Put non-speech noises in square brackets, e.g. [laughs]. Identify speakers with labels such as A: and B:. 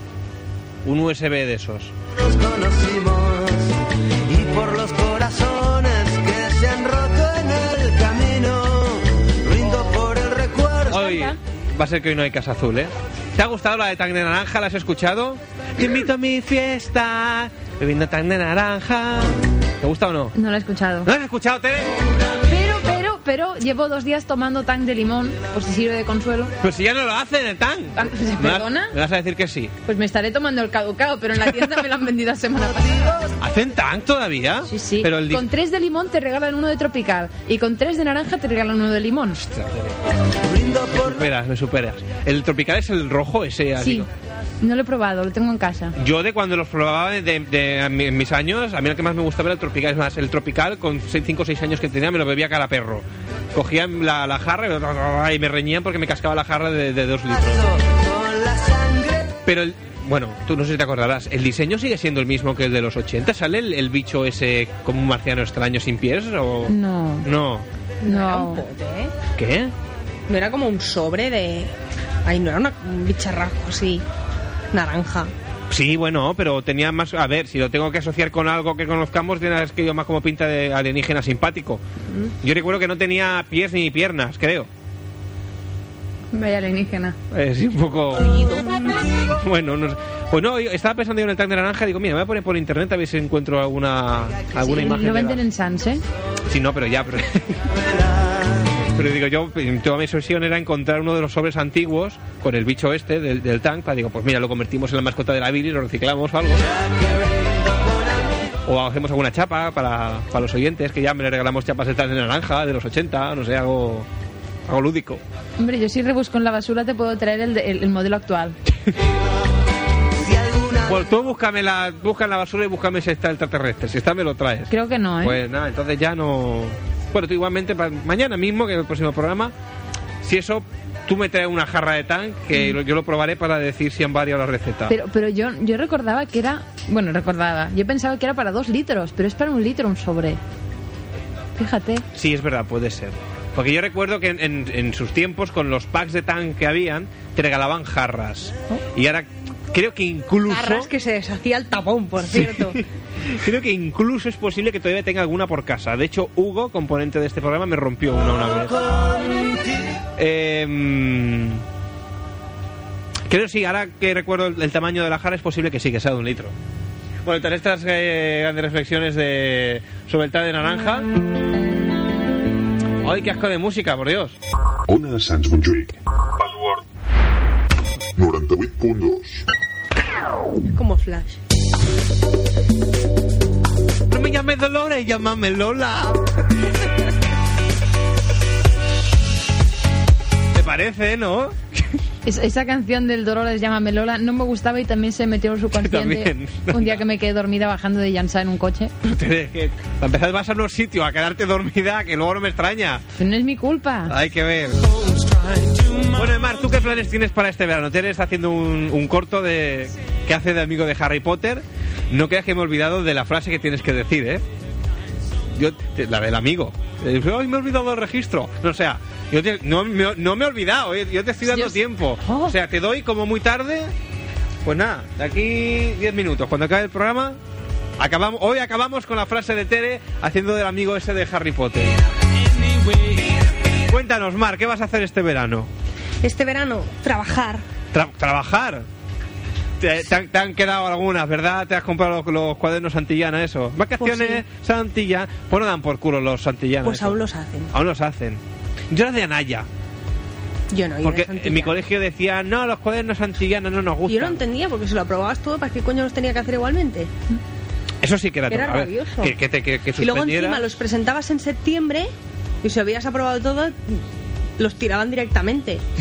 A: Un USB de esos.
B: Conocimos y por los corazones que se han roto en el camino brindo por el recuerdo
A: Hoy va a ser que hoy no hay casa azul, ¿eh? ¿Te ha gustado la de Tang de Naranja? ¿La has escuchado? Te invito a mi fiesta, bebiendo Tang de Naranja. ¿Te gusta o no?
C: No lo he escuchado.
A: ¿No la has escuchado, Tere?
C: Pero, llevo dos días tomando tang de limón, por si sirve de consuelo.
A: Pues si ya no lo hacen el Tang.
C: Ah, ¿se
A: ¿Me vas-
C: perdona?
A: ¿Me vas a decir que sí?
C: Pues me estaré tomando el caducado, pero en la tienda me lo han vendido la semana pasada.
A: ¿Hacen Tang todavía?
C: Sí, sí.
A: Pero el
C: Con tres de limón te regalan uno de tropical y con tres de naranja te regalan uno de limón.
A: Me superas, me superas. ¿El tropical es el rojo ese?
C: Sí. No lo he probado, lo tengo en casa.
A: Yo de cuando los probaba de, de- de- en mi- en mis años, a mí el que más me gustaba era el tropical. Es más, el tropical con 5 o 6 años que tenía me lo bebía cada perro. Cogía la, la jarra y, me reñían porque me cascaba la jarra de, de 2 litros.
B: con la sangre
A: Pero, el- bueno, tú no sé si te acordarás, ¿el diseño sigue siendo el mismo que el de los 80? ¿Sale el, el bicho ese como un marciano extraño sin pies? O...
C: No,
A: No.
D: Era un
C: no.
D: pote, ¿eh?
A: ¿Qué?
D: No era como un sobre de. Ay, no era una- un bicharraco así. Naranja.
A: Sí, bueno, pero tenía más... A ver, si lo tengo que asociar con algo que conozcamos, tiene que yo más como pinta de alienígena simpático. Yo recuerdo que no tenía pies ni piernas, creo.
C: Vaya alienígena.
A: Sí, un poco... Bueno, no. Pues no, estaba pensando yo en el tag de naranja digo, mira, me voy a poner por internet a ver si encuentro alguna, alguna
C: Sí,
A: imagen.
C: lo
A: de
C: venden
A: la-
C: en Sans, ¿eh?
A: Sí, no, pero ya, pero... [laughs] Pero digo, yo, toda mi obsesión era encontrar uno de los sobres antiguos con el bicho este del, del tank. Para digo, pues mira, lo convertimos en la mascota de la Billy, lo reciclamos o algo. O hacemos alguna chapa para, para los oyentes, que ya me le regalamos chapas estas de naranja, de los 80, no sé, algo, algo lúdico.
C: Hombre, yo si rebusco en la basura te puedo traer el, de- el- el modelo actual. [laughs]
A: Pues tú búscame la, busca en la basura y búscame si está el extraterrestre. Si está, me lo traes.
C: Creo que no, ¿eh?
A: Pues nada, entonces ya no. Bueno, tú igualmente, mañana mismo, que es el próximo programa, si eso, tú me traes una jarra de tan, que lo- yo lo probaré para decir si han variado la receta.
C: Mm. Pero, pero yo, yo recordaba que era... Bueno, recordaba. Yo pensaba que era para dos litros, pero es para un litro un sobre. Fíjate.
A: Sí, es verdad, puede ser. Porque yo recuerdo que en, en- en sus tiempos, con los packs de tan que habían, te regalaban jarras. Y ahora creo que incluso.
D: Jarras que se deshacía el tapón, por cierto. [laughs]
A: Creo que incluso es posible que todavía tenga alguna por casa. De hecho, Hugo, componente de este programa, me rompió una una vez. Em, creo sí, ahora que recuerdo el, el tamaño de la jarra, es posible que sí, que sea de un litro. Bueno, tras estas eh, grandes reflexiones de, sobre el té de naranja. ¡Ay, qué asco de música, por Dios!
E: Ona Sants Montjuïc. Password. 98.2.
D: Como flash.
A: No me llames Dolores, llámame Lola. [laughs] ¿Te parece, no?
C: Es- esa canción del Dolores Llámame Lola no me gustaba y también se metió en su consciente [laughs]
A: También.
C: un día que me quedé dormida bajando de Llanza en un coche.
A: Empezar vas a unos sitios a quedarte dormida, que luego no me extraña.
C: No es mi culpa.
A: Hay que ver. Bueno, Emar, ¿tú qué planes tienes para este verano? Tienes haciendo un, un corto de que hace de amigo de Harry Potter. No creas que me he olvidado de la frase que tienes que decir, ¿eh? Yo, te- la del amigo. Eh, Ay, me he olvidado del registro. No, o sea, yo te- no, me, no me he olvidado, ¿eh? yo te estoy dando tiempo.
C: Oh.
A: O sea, te doy como muy tarde. Pues nada, de aquí 10 minutos, cuando acabe el programa, acabamos, hoy acabamos con la frase de Tere haciendo del amigo ese de Harry Potter. Cuéntanos, Mar, ¿qué vas a hacer este verano?
D: Este verano, trabajar.
A: Tra- ¿Trabajar? Te, te han, te han quedado algunas, ¿verdad? ¿Te has comprado los, los cuadernos Santillana, eso? Vacaciones Santillana. Pues no dan por culo los Santillana.
D: Pues
A: eso.
D: aún los hacen.
A: Aún los hacen. Yo era de Anaya.
D: Yo no, yo
A: Porque en mi colegio decía, no, los cuadernos Santillana no nos
D: Y yo no
A: gustan.
D: entendía porque si lo aprobabas todo, ¿para qué coño los tenía que hacer igualmente?
A: Eso sí que era,
D: Era.
A: A ver,
D: rabioso.
A: Que, que te que, que
D: Y luego encima los presentabas en septiembre y si habías aprobado todo, los tiraban directamente. [laughs]